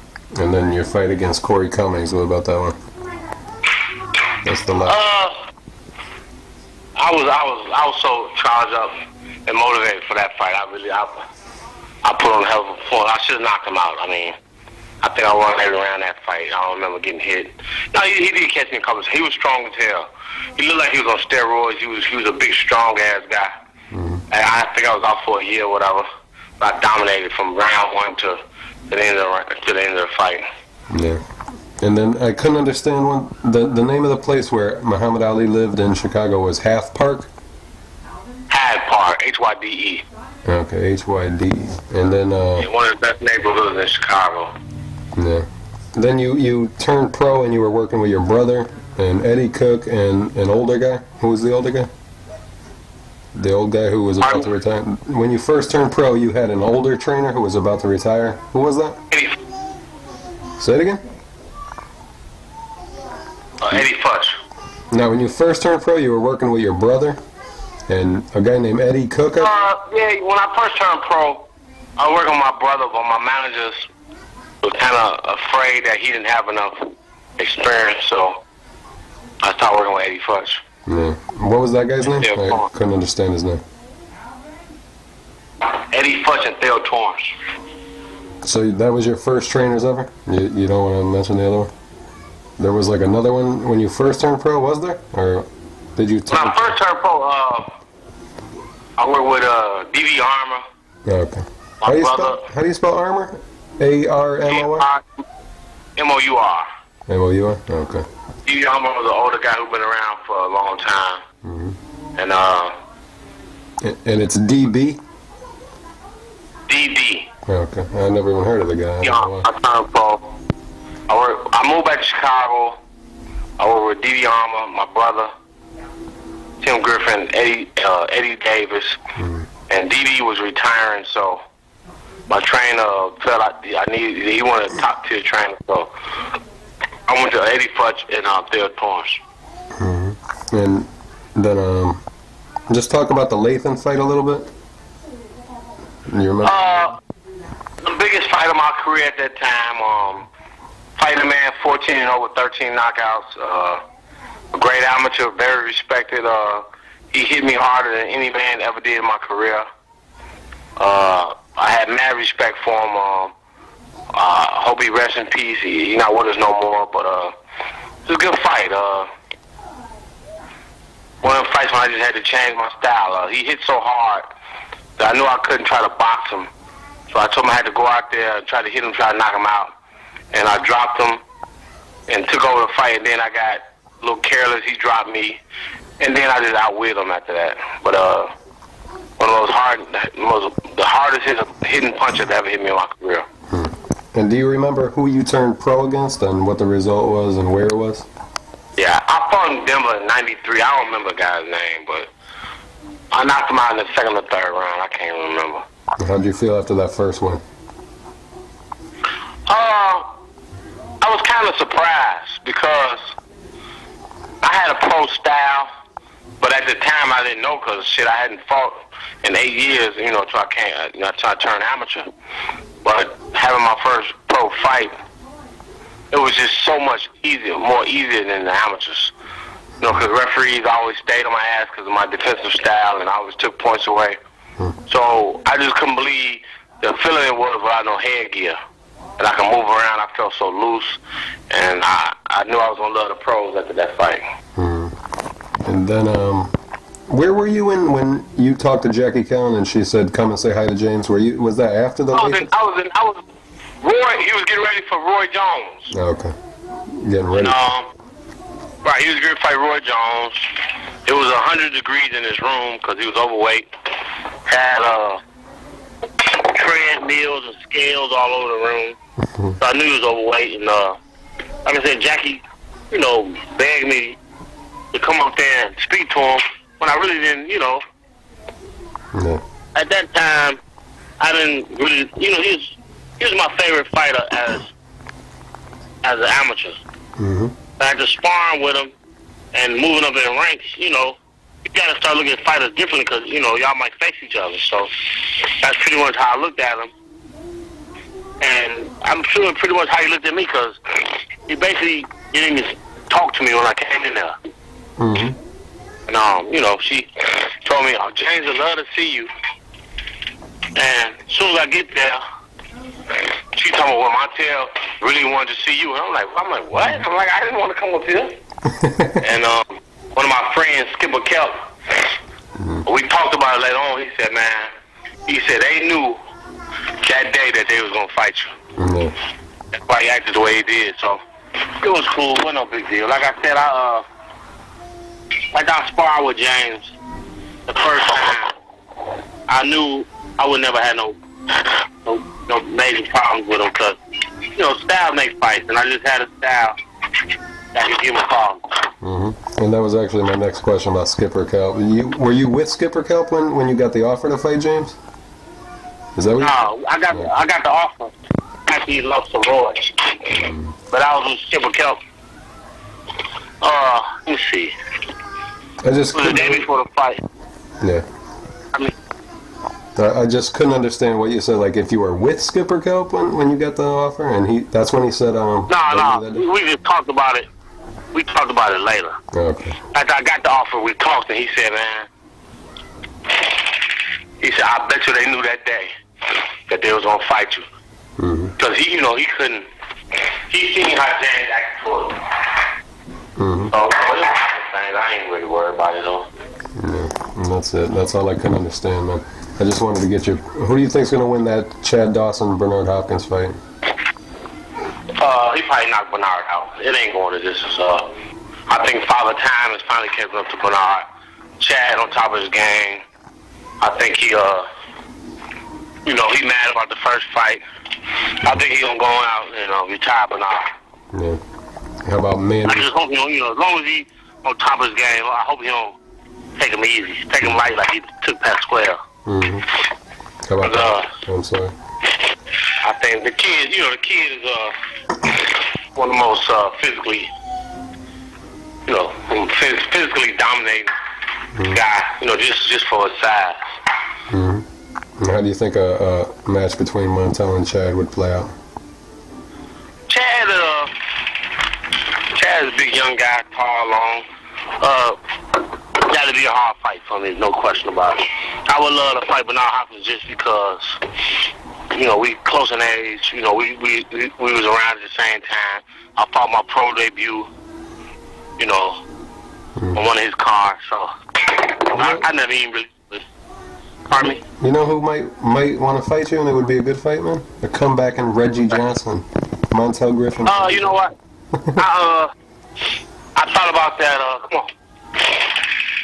And then your fight against Corey Cummings. What about that one? That's the last. Uh, I was I was I was so charged up and motivated for that fight. I really I I put on a hell of a performance. I should have knocked him out. I mean, I think I won every round that fight. I don't remember getting hit. No, he, he did catch me a couple. He was strong as hell. He looked like he was on steroids. He was he was a big strong ass guy. And I think I was out for a year or whatever. But I dominated from round one to, to the end of the to the end of the fight. Yeah. And then I couldn't understand one. The the name of the place where Muhammad Ali lived in Chicago was Half Park. Hyde Park, H Y D E. Okay, H Y D. And then uh, One of the best neighborhoods in Chicago. yeah. Then you you turned pro and you were working with your brother and Eddie Cook and an older guy. Who was the older guy? The old guy who was about to retire. When you first turned pro, you had an older trainer who was about to retire. Who was that? Eddie, Say it again. uh, Eddie Futch. Now, when you first turned pro, you were working with your brother and a guy named Eddie Cook. Uh, yeah, when I first turned pro, I was working with my brother, but my managers was kind of afraid that he didn't have enough experience, so I started working with Eddie Futch. Yeah. What was that guy's name? I couldn't understand his name. Eddie Futch and Thell Torrence. So that was your first trainers ever? You, you don't want to mention the other one? There was like another one when you first turned pro, was there? Or did you When turn? I first turned pro, uh, I worked with uh, DV Armour. Oh, okay. How do spell? How do you spell armor? A R M O R. M-O-U-R. M O U R. Okay. DV Armour was an older guy who's been around for a long time. And uh, And- And it's D B. DB. Okay. I never even heard of the guy. Yeah, I turned pro. I work. I moved back to Chicago. I worked with DB Armour, my brother, Tim Griffin, Eddie uh, Eddie Davis, and DB was retiring, so my trainer felt like I needed. He wanted a top tier trainer, so I went to Eddie Futch and uh, Thell Torrence. And then um, just talk about the Lathan fight a little bit. You remember? Uh, the biggest fight of my career at that time. Um, fighting a man 14 and over 13 knockouts. Uh, a great amateur, very respected. Uh, he hit me harder than any man ever did in my career. Uh, I had mad respect for him. Um, uh, hope he rests in peace. He, he not with us no more, but uh, it was a good fight. Uh, one of the fights when I just had to change my style. Uh, he hit so hard that I knew I couldn't try to box him. So I told him I had to go out there and try to hit him, try to knock him out. And I dropped him and took over the fight. And then I got a little careless. He dropped me. And then I just outwit him after that. But uh, one of those hard, most, the hardest hit, hitting punches that ever hit me in my career. And do you remember who you turned pro against and what the result was and where it was? Yeah, I fought in Denver in '93. I don't remember the guy's name, but I knocked him out in the second or third round. I can't remember. How did you feel after that first one? Uh, I was kind of surprised because I had a pro style, but at the time I didn't know because shit, I hadn't fought in eight years. You know, till I can't, you know, till I turned amateur. But having my first pro fight, it was just so much easier, more easier than the amateurs. You know, because referees always stayed on my ass because of my defensive style, and I always took points away. So I just couldn't believe the feeling it was without no headgear. and I could move around. I felt so loose, and I I knew I was gonna love the pros after that fight. And then, um, where were you in when you talked to Jackie Kallen and she said, "Come and say hi to James"? Were you? Was that after the? I was in, I was in, I was Roy. He was getting ready for Roy Jones. Okay. Getting ready. Um, right, he was going to fight Roy Jones. It was 100 degrees in his room because he was overweight. Had uh, treadmills and scales all over the room. So I knew he was overweight. And uh, like I said, Jackie, you know, begged me to come up there and speak to him when I really didn't, you know, Yeah. at that time, I didn't really, you know, he was, he was my favorite fighter as as an amateur. hmm I had to sparring with him and moving up in ranks, you know, you got to start looking at fighters differently because, you know, y'all might face each other. So that's pretty much how I looked at him. And I'm sure pretty much how he looked at me because he basically didn't even talk to me when I came in there. hmm And, um, you know, she told me, oh, James, I'd love to see you. And as soon as I get there, she told me, well, Montell really wanted to see you. And I'm like, I'm like, what? I'm like, I didn't want to come up here. and um, one of my friends, Skipper Kelp, we talked about it later on. He said, man, he said they knew that day that they was going to fight you. Yeah. That's why he acted the way he did. So it was cool. It wasn't no big deal. Like I said, I uh, like I sparred with James the first time. I knew I would never have no no, no major problems with him because you know style makes fights, and I just had a style that could give him problems. hmm And that was actually my next question about Skipper Kelp. You were you with Skipper Kelp when, when you got the offer to fight James? Is that what? You, No, I got I got the offer he lost to Roy, but I was with Skipper Kelp. Uh, let me see. I just It was the day before the fight. yeah. I mean, I just couldn't understand what you said. Like if you were with Skipper Kelp when, when you got the offer, and he that's when he said, um. No, no, we, just talked about it. We talked about it later. Okay. After I got the offer, we talked, and he said, "Man," he said, "I bet you they knew that day that they was gonna fight you, hmm because he, you know, he couldn't. He seen how James acted towards him. hmm So, but it was one thing. I ain't really worried about it though. Yeah. And that's it. That's all I couldn't understand, man. I just wanted to get you. Who do you think's gonna win that Chad Dawson Bernard Hopkins fight? Uh, he probably knocked Bernard out. It ain't going to distance. Uh, I think Father Time is finally catching up to Bernard. Chad on top of his game. I think he, uh, you know, he mad about the first fight. I think he gonna go out and uh, retire Bernard. Yeah. How about Mandy? I just hope you know, you know, as long as he on top of his game, I hope he don't take him easy, take him light like he took Pasquale. Hmm How about that? I'm sorry. I think the kid, you know, the kid is uh one of the most uh, physically, you know, phys- physically dominating guy. You know, just just for his size. hmm how do you think a, a match between Montell and Chad would play out? Chad, uh, Chad is a big young guy, tall, long. Uh, to be a hard fight for me, no question about it. I would love to fight Bernard Hopkins just because, you know, we close in age. You know, we we we, we was around at the same time. I fought my pro debut, you know, on one of his cars. So I, I never even really. Pardon me. You know who might might want to fight you, and it would be a good fight, man. A comeback in Reggie Johnson, Montell Griffin. Uh, you know what? I uh, I thought about that. Uh, come on.